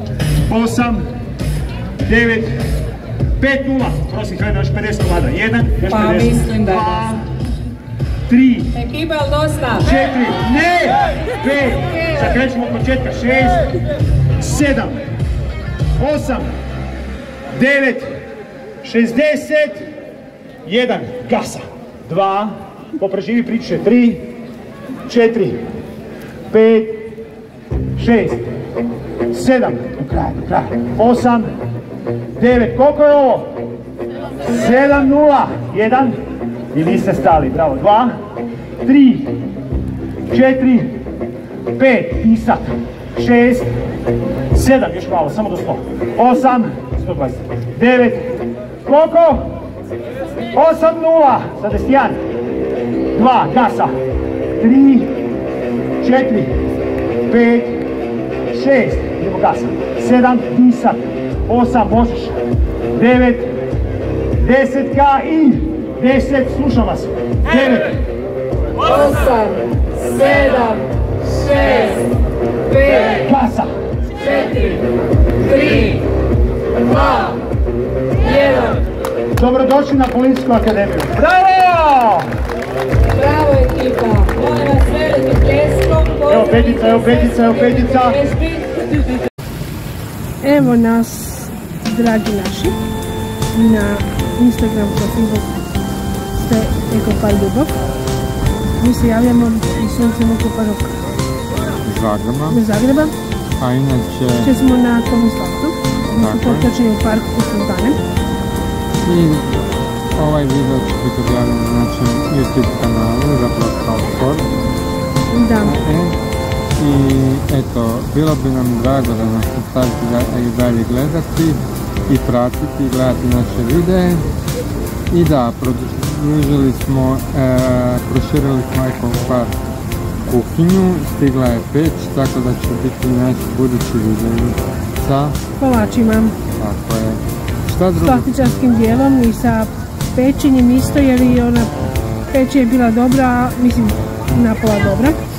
osam, devet, pet, nula. Prosim, hajde još 50 komada. Jedan, još 50. Pa mislim da je Dva, tri, Ekipa, jel dosta? četiri, ne, pet, sad krećemo od početka, šest, sedam, osam, devet, šestdeset, jedan, gasa, dva, popreživi priče, tri, četiri, pet, šest, sedam, do kraja, do kraja, osam, devet, koliko je ovo? Sedam, nula, jedan, i niste stali, bravo, dva, tri, četiri, pet, pisat, šest, sedam, još malo, samo do sto, osam, sto dvadeset, devet, koliko? Osam, nula, za destijan, dva, gasa, tri, četiri, pet, šest, idemo gasa, sedam, pisat, osam, možeš, devet, desetka i deset, slušam vas, devet, osam, sedam, šest, pet, četiri, tri, dva, jedan. Dobrodošli na Policijsku akademiju. Bravo! Bravo ekipa, molim vas velikim pljeskom. Evo Petica, evo Petica, evo Petica. Evo nas, dragi naši, na Instagram profilu ste Ekopar Ljubav. Mi se javljamo iz suncem okupanog Zagreba, Zagreba. a inače Če smo na Tomislatu, Tako je. točnije u parku Sultane. i ovaj video će biti objavljen na našem YouTube kanalu za kao sport. Da. E, I eto, bilo bi nam drago da nas nastavite da- i dalje gledati i pratiti, gledati naše videe. I da, produžili smo, e, proširili smo Ekopar kuhinju, stigla je peć, tako da će biti naši budući videi sa, Kolačima. tako je, šta S drugo? plastičarskim dijelom i sa pečenjem isto jer i ona peć je bila dobra, mislim napola dobra.